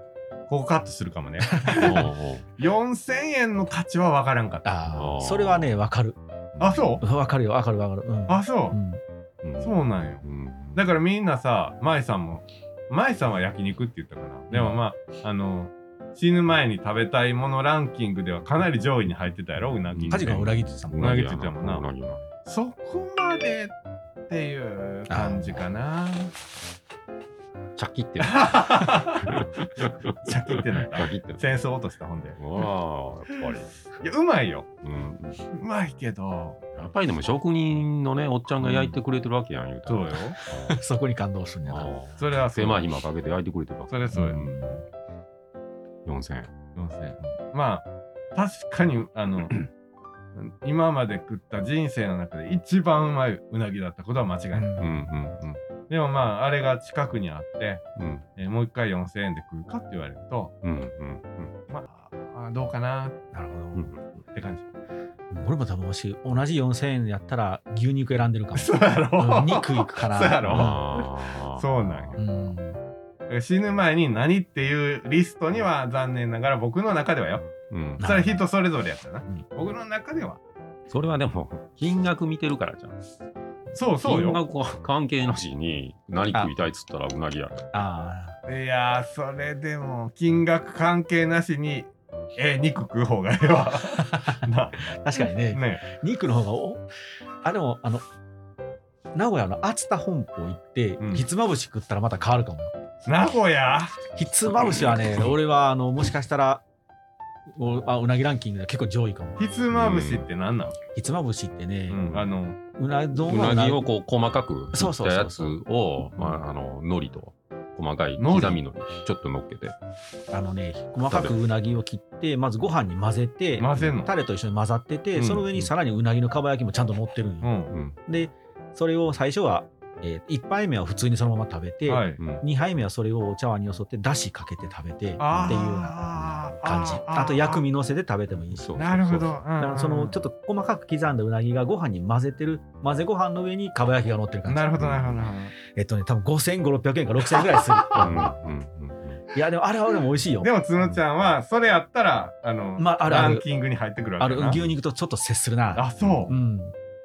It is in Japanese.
ここカットするかもね おー4000円の価値は分からんかったああーあ、それはね、わかる。あそうわかるよ、わかるわかる。うん。あそうう、んうんそうなんようんだからみんなさ舞さんも舞さんは焼肉って言ったかなでもまああの死ぬ前に食べたいものランキングではかなり上位に入ってたやろうなぎカジが裏切ってたもんうなぎって言ってたもんなうな ぎやそこまでっていう感じかなチャキってなっ。シャキってなったたチャキってなった。戦争落とした本でわあ、やっぱり。いやうまいようん。うまいけどやっぱりでも職人のね、おっちゃんが焼いてくれてるわけやん、言うたら。そうよそこに感動するんやな。ああそれはそう狭い暇かけて焼いてくれてるわけ。それはそうよん4000円。 4000円まあ確かにあの 今まで食った人生の中で一番うまいうなぎだったことは間違いない、うんうんでもまああれが近くにあって、うん。えーもう一回4000円で食うかって言われるとうんうんうんうん。まああどうかななるほど。って感じ俺も多分もし同じ4000円やったら牛肉選んでるかも。そうやろうん肉いくから。そうやろああ。そうなんようん。死ぬ前に何っていうリストには残念ながら僕の中ではようん。それは人それぞれやったなうん僕の中ではそれはでも、金額見てるからじゃん。そうそう金よ額は関係なしに、何食いたいっつったらうなぎやろ。あいやーそれでも金額関係なしにええ肉食う方がええ わなあ。確かにね、ね肉の方がお、あ、でも、あの、名古屋の熱田本舗行って、うんひつまぶし食ったらまた変わるかもよ。名古屋ひつまぶしはね、俺は、あの、もしかしたら、おあうなぎランキングでは結構上位かも。ひつまぶしって何なの、ひつまぶしってね、うんあのうな丼うはなぎをこう細かく切そうっそうたそやうつそうを、まあ、あの、海苔と細かい海苔刻み海苔、ちょっと乗っけて。あのね、細かくうなぎを切って、まずご飯に混ぜて、混ぜんのタレと一緒に混ざってて、うんその上にさらにうなぎのかば焼きもちゃんと乗ってるんうよ、んうん。で、それを最初は、え1杯目は普通にそのまま食べて、はいうん。 2杯目はそれをお茶碗によそって、だしかけて食べてっていうようあーな感じ。あーあと薬味乗せて食べてもいいし。そうなるほそどううんだからそのちょっと細かく刻んだうなぎがご飯に混ぜてる混ぜご飯の上にかば焼きが乗ってる感じなるほどなるほどなるほえっとね多分5500600円か6000円ぐらいするそううんうんうんうん。いやでもあれは俺も美味しいよどでもつのちゃんはそれやったらあの、まああるあラるンキングに入ってくるわあけるやな牛肉とちょっと接するな。あそう、うん。